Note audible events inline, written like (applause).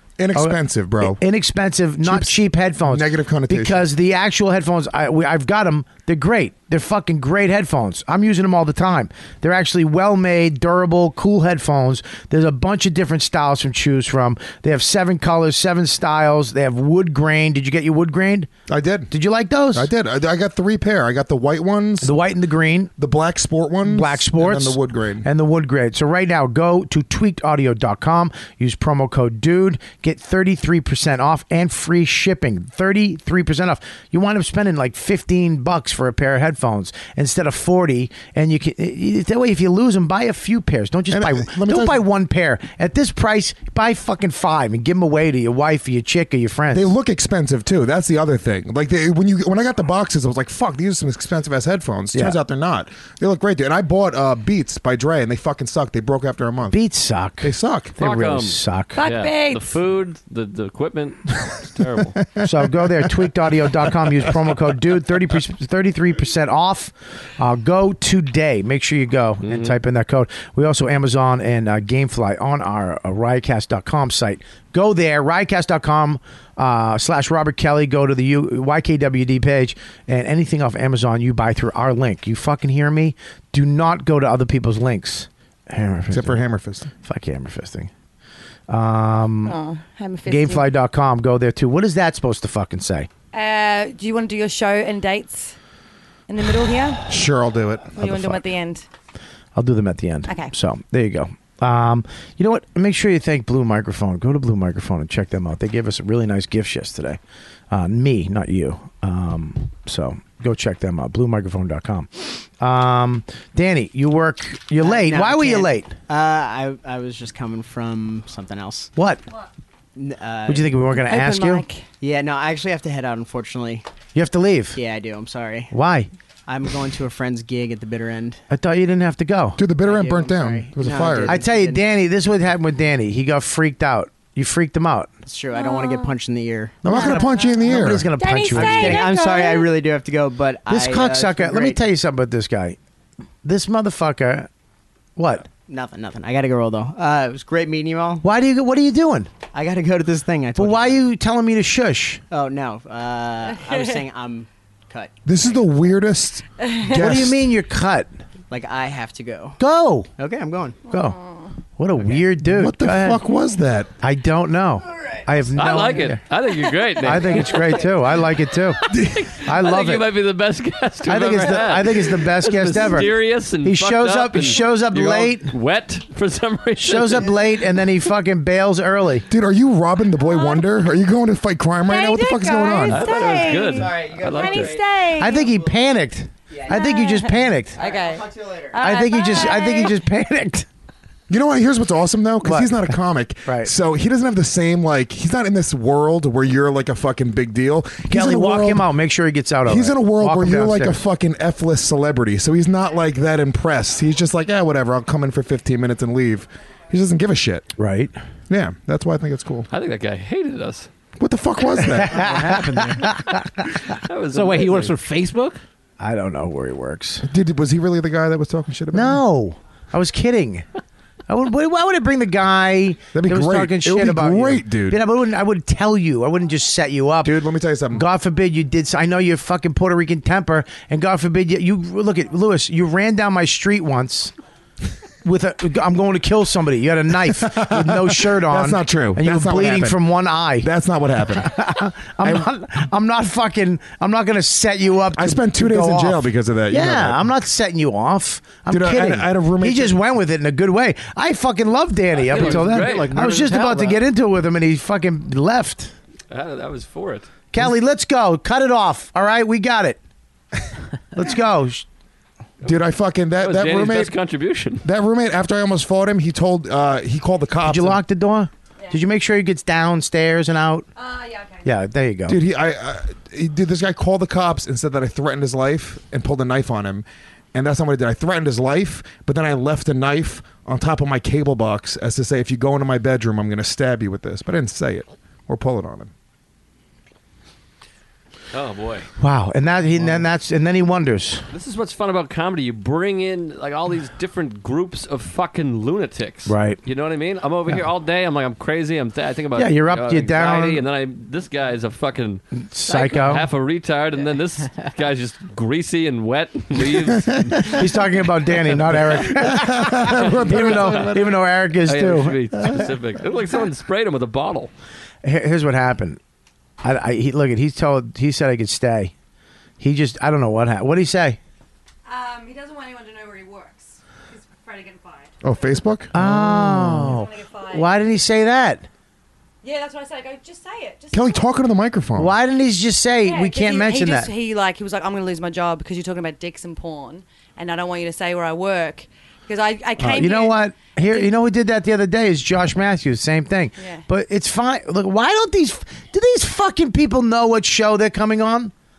Inexpensive, bro. Inexpensive, not cheap headphones. Negative connotation. Because the actual headphones, I, we, I've got them. They're great. They're fucking great headphones. I'm using them all the time. They're actually well made, durable, cool headphones. There's a bunch of different styles to choose from. They have seven colors, seven styles. They have wood grain. Did you get your wood grained? I did. Did you like those? I did. I, I got three pair. I got the white ones, The the, white and the green. black sport ones, Black Sports. and then the wood grain. And the wood grade. So right now, go to tweakedaudio.com, use promo code DUDE, get 33% off and free shipping. 33% off. You wind up spending like 15 bucks for a pair of headphones instead of 40 and you can it- it- that way if you lose them buy a few pairs. Don't just And, buy uh, let me tell don't you- buy one pair. At this price, buy fucking 5 and give them away to your wife or your chick or your friends. They look expensive too. That's the other thing. Like they, when you when I got the boxes, I was like, "Fuck, these are some expensive ass headphones." Turns Yeah. out they're not. They look great, dude. And I bought uh, Beats by Dre, and they fucking suck. They broke after a month. Beats suck. They suck. They Fuck really 'em. suck. (laughs) Fuck The Bates. food, the the equipment, (laughs) it's terrible. So go there, tweakedaudio.com, use promo code DUDE, 33 percent percent off. Uh, go today. Make sure you go and type in that code. We also Amazon and uh, GameFly on our uh, riotcast.com site. Go there, riotcast.com uh, slash Robert Kelly. Go to the U- YKWD page and anything off Amazon you buy through our link. You fucking hear me? Do not go to other people's links. Hammer Except for hammer fisting. Fuck hammer fisting. Um, Oh, hammer fisting. Gamefly.com. Go there too. What is that supposed to fucking say? Uh, do you want to do your show and dates in the middle here? Sure, I'll do it. Or do you want to do them at the end? I'll do them at the end. Okay. So there you go. Um, you know what? Make sure you thank Blue Microphone. Go to Blue Microphone and check them out. They gave us a really nice gift yesterday. Uh, me, not you. Um, so go check them out. BlueMicrophone.com. Um, Danny, you work. You're late. Uh, No, Why I were you can't. late? Uh, I I was just coming from something else. What? N- Uh, What'd you think we weren't gonna Open ask you? mic. Yeah, no, I actually have to head out. Unfortunately, You have to leave. yeah, I do. I'm sorry. Why? I'm going to a friend's gig at the bitter end. I thought you didn't have to go. Dude, the bitter end do, burnt I'm down. sorry. There was a No, I fire. didn't. I tell you, Danny, this is what happened with Danny. He got freaked out. You freaked him out. It's true. I don't want to get punched in the ear. I'm not gonna punch you in the ear. Nobody's gonna Danny, punch you in the I'm, say just kidding. no I'm sorry. good. I really do have to go, but This I, uh, it's cocksucker. been let me great. tell you something about this guy. This motherfucker. What? Nothing. Nothing. I gotta go roll though. Uh, it was great meeting you all. Why do you? go- What are you doing? I gotta go to this thing. I told But why are you telling me to shush? Oh no. Uh, I (laughs) was saying I'm cut. This is (laughs) the weirdest. What do you mean you're cut? Like I have to go. Go. Okay, I'm going. Go. What a weird dude. What the fuck was that? I don't know. I have (laughs) no. I like idea. it. I think you're great. Nick. I think it's (laughs) great too. I like (laughs) it too. I I love think it. You might be the best guest. I we've think it's ever the- had. I think it's the best It's guest ever. Mysterious and He fucked shows up. up- he and shows up you're all late. wet for some reason. Shows up late and then he fucking bails early. Dude, are you Robin the Boy Wonder? Are you going to fight crime right now? What the fuck is going on? I thought that was good. Sorry, I liked it. I think he panicked. I think you just panicked. Okay. I think he just. I (laughs) think he just panicked. You know what? Here's what's awesome though, because he's not a (laughs) comic, right? So he doesn't have the same like. He's not in this world where you're like a fucking big deal. He's in Kelly, a walk world- him out. Make sure he gets out of He's it. in a world Walk where him you're like a downstairs. fucking F-list celebrity, so he's not like that impressed. He's just like, yeah, whatever. I'll come in for 15 minutes and leave. He doesn't give a shit. Right. Yeah, that's why I think it's cool. I think that guy hated us. What the fuck was (laughs) that? That was So wait, he amazing. works for Facebook? I don't know where he works. Did was he really the guy that was talking shit about? No, I was kidding. I would, why why would I bring the guy That'd be that was great. talking It shit would be about great, you? dude. Then I wouldn't. I would tell you. I wouldn't just set you up, dude. Let me tell you something. God forbid you did. s- I know you're fucking Puerto Rican temper, and God forbid you. you look at Lewis. You ran down my street once. With a, I'm going to kill somebody. You had a knife with no shirt on. That's not true. And you That's were not what bleeding happened. from one eye. That's not what happened. (laughs) I'm not. I'm not fucking. I'm not going to set you up. I to- spent two to days go in jail off. because of that. You know that. Yeah, I'm not setting you off. I'm Dude, I had- kidding. I had a roommate- He just went with it in a good way. I fucking love Danny up Yeah, until it was then. great. Like I nervous was just as hell about to about get into it with him, and he fucking left. I, I Uh, was for it. Kelly, let's go. Cut it off. All right, we (laughs) got it. Uh, let's go. Dude, I fucking that That was that, Danny's roommate. best contribution. That roommate, after I almost fought him, he told uh he called the cops. Did you lock the door? Did you make sure he gets downstairs and out? Uh, yeah, okay. Yeah, there you go. Dude, he, I, I, he, dude, this guy called the cops and said that I threatened his life and pulled a knife on him, and that's not what I did. I threatened his life, but then I left a knife on top of my cable box as to say, if you go into my bedroom, I'm gonna stab you with this. But I didn't say it or pull it on him. Oh boy. wow, and that he, and then that's and then (laughs) he wonders. This is what's fun about comedy. You bring in like all these different groups of fucking lunatics. Right. You know what I mean? I'm over here all day. I'm like, I'm crazy. I'm th- I think about Yeah, you're up, uh, you're down. anxiety, and then I this guy is a fucking Psycho. half a retard, and then this guy's just greasy and wet. and leaves. He's talking about Danny, (laughs) not Eric. (laughs) even though even though Eric is Oh, yeah, too. we should be (laughs) specific. It looked like someone sprayed him with a bottle. Here- here's what happened. I, I he, look at he told he said I could stay. He just I don't know what happened. What did he say? Um, he doesn't want anyone to know where he works. He's afraid of getting fired. Oh, Facebook. Oh, why didn't he say that? Yeah, that's what I said. I go, just say it. Just Kelly talking to the microphone. Why didn't he just say Yeah, we 'cause can't he- mention he just- that? He like he was like, I'm going to lose my job because you're talking about dicks and porn, and I don't want you to say where I work because I I Uh, came. you know here- what? Here, you know, who did that the other day. Is Josh Matthews? Same thing. Yeah. But it's fine. Look, why don't these do these fucking people know what show they're coming on?